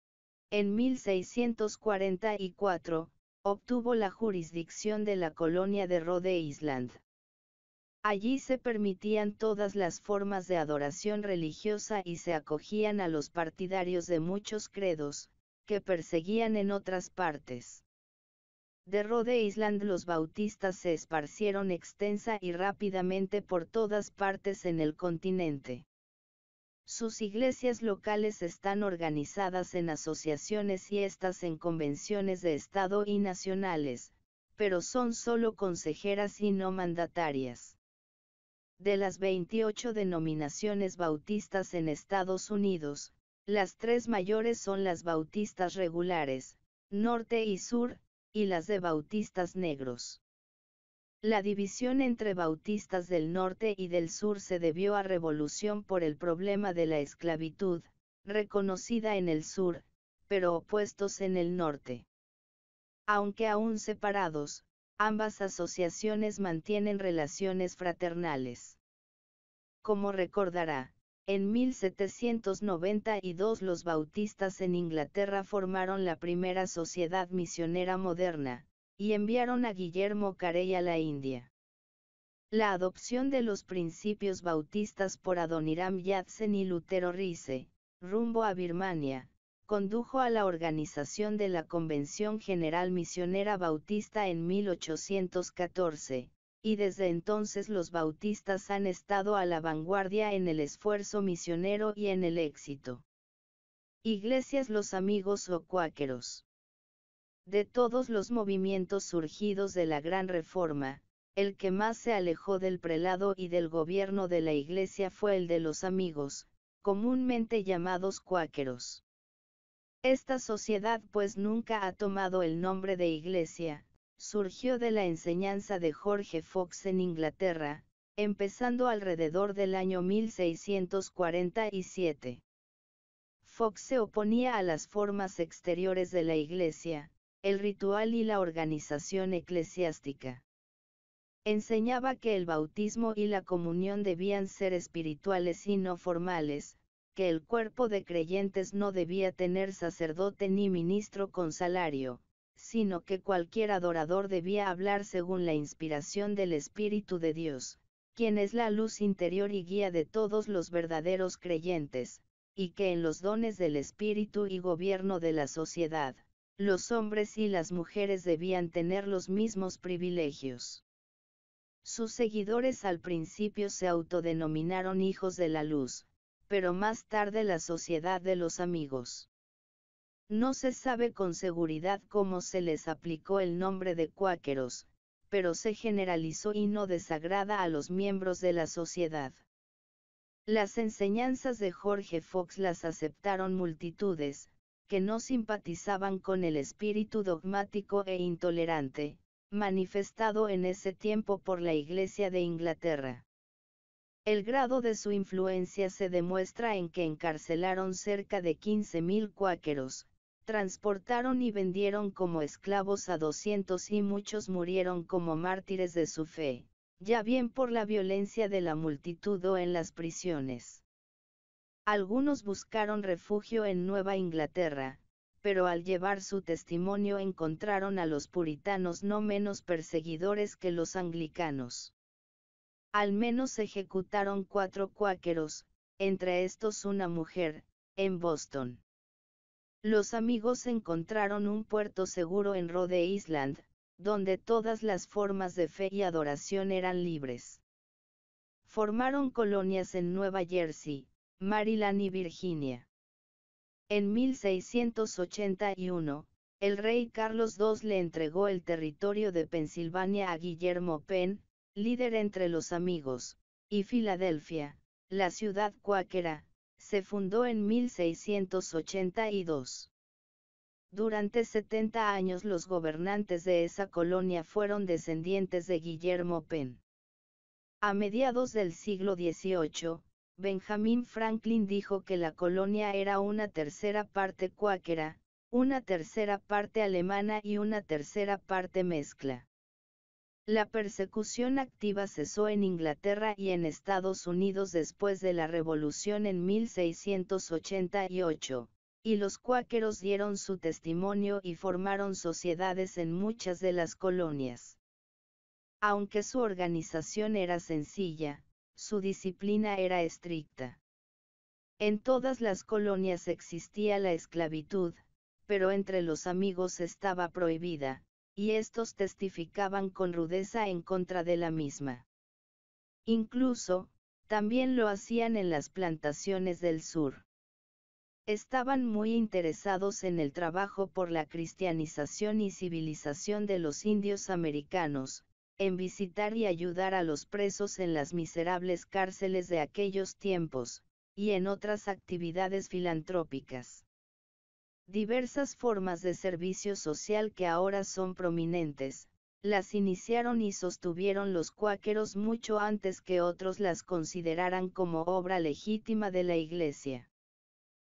En 1644, obtuvo la jurisdicción de la colonia de Rhode Island. Allí se permitían todas las formas de adoración religiosa y se acogían a los partidarios de muchos credos, que perseguían en otras partes. De Rhode Island los bautistas se esparcieron extensa y rápidamente por todas partes en el continente. Sus iglesias locales están organizadas en asociaciones y estas en convenciones de Estado y nacionales, pero son solo consejeras y no mandatarias. De las 28 denominaciones bautistas en Estados Unidos, las tres mayores son las bautistas regulares, norte y sur, y las de bautistas negros. La división entre bautistas del norte y del sur se debió a revolución por el problema de la esclavitud, reconocida en el sur, pero opuestos en el norte. Aunque aún separados, ambas asociaciones mantienen relaciones fraternales. Como recordará, en 1792 los bautistas en Inglaterra formaron la primera sociedad misionera moderna, y enviaron a Guillermo Carey a la India. La adopción de los principios bautistas por Adoniram Jadsen y Lutero Rice, rumbo a Birmania, condujo a la organización de la Convención General Misionera Bautista en 1814, y desde entonces los bautistas han estado a la vanguardia en el esfuerzo misionero y en el éxito. Iglesias Los Amigos o Cuáqueros. De todos los movimientos surgidos de la Gran Reforma, el que más se alejó del prelado y del gobierno de la Iglesia fue el de los amigos, comúnmente llamados cuáqueros. Esta sociedad pues nunca ha tomado el nombre de Iglesia, surgió de la enseñanza de Jorge Fox en Inglaterra, empezando alrededor del año 1647. Fox se oponía a las formas exteriores de la Iglesia, el ritual y la organización eclesiástica. Enseñaba que el bautismo y la comunión debían ser espirituales y no formales, que el cuerpo de creyentes no debía tener sacerdote ni ministro con salario, sino que cualquier adorador debía hablar según la inspiración del Espíritu de Dios, quien es la luz interior y guía de todos los verdaderos creyentes, y que en los dones del Espíritu y gobierno de la sociedad, los hombres y las mujeres debían tener los mismos privilegios. Sus seguidores al principio se autodenominaron hijos de la luz, pero más tarde la sociedad de los amigos. No se sabe con seguridad cómo se les aplicó el nombre de cuáqueros, pero se generalizó y no desagrada a los miembros de la sociedad. Las enseñanzas de Jorge Fox las aceptaron multitudes, que no simpatizaban con el espíritu dogmático e intolerante, manifestado en ese tiempo por la Iglesia de Inglaterra. El grado de su influencia se demuestra en que encarcelaron cerca de 15.000 cuáqueros, transportaron y vendieron como esclavos a 200 y muchos murieron como mártires de su fe, ya bien por la violencia de la multitud o en las prisiones. Algunos buscaron refugio en Nueva Inglaterra, pero al llevar su testimonio encontraron a los puritanos no menos perseguidores que los anglicanos. Al menos ejecutaron cuatro cuáqueros, entre estos una mujer, en Boston. Los amigos encontraron un puerto seguro en Rhode Island, donde todas las formas de fe y adoración eran libres. Formaron colonias en Nueva Jersey, Maryland y Virginia. En 1681, el rey Carlos II le entregó el territorio de Pensilvania a Guillermo Penn, líder entre los amigos, y Filadelfia, la ciudad cuáquera, se fundó en 1682. Durante 70 años los gobernantes de esa colonia fueron descendientes de Guillermo Penn. A mediados del siglo XVIII, Benjamin Franklin dijo que la colonia era una tercera parte cuáquera, una tercera parte alemana y una tercera parte mezcla. La persecución activa cesó en Inglaterra y en Estados Unidos después de la Revolución en 1688, y los cuáqueros dieron su testimonio y formaron sociedades en muchas de las colonias. Aunque su organización era sencilla, su disciplina era estricta. En todas las colonias existía la esclavitud, pero entre los amigos estaba prohibida, y estos testificaban con rudeza en contra de la misma. Incluso, también lo hacían en las plantaciones del sur. Estaban muy interesados en el trabajo por la cristianización y civilización de los indios americanos, en visitar y ayudar a los presos en las miserables cárceles de aquellos tiempos, y en otras actividades filantrópicas. Diversas formas de servicio social que ahora son prominentes, las iniciaron y sostuvieron los cuáqueros mucho antes que otros las consideraran como obra legítima de la Iglesia.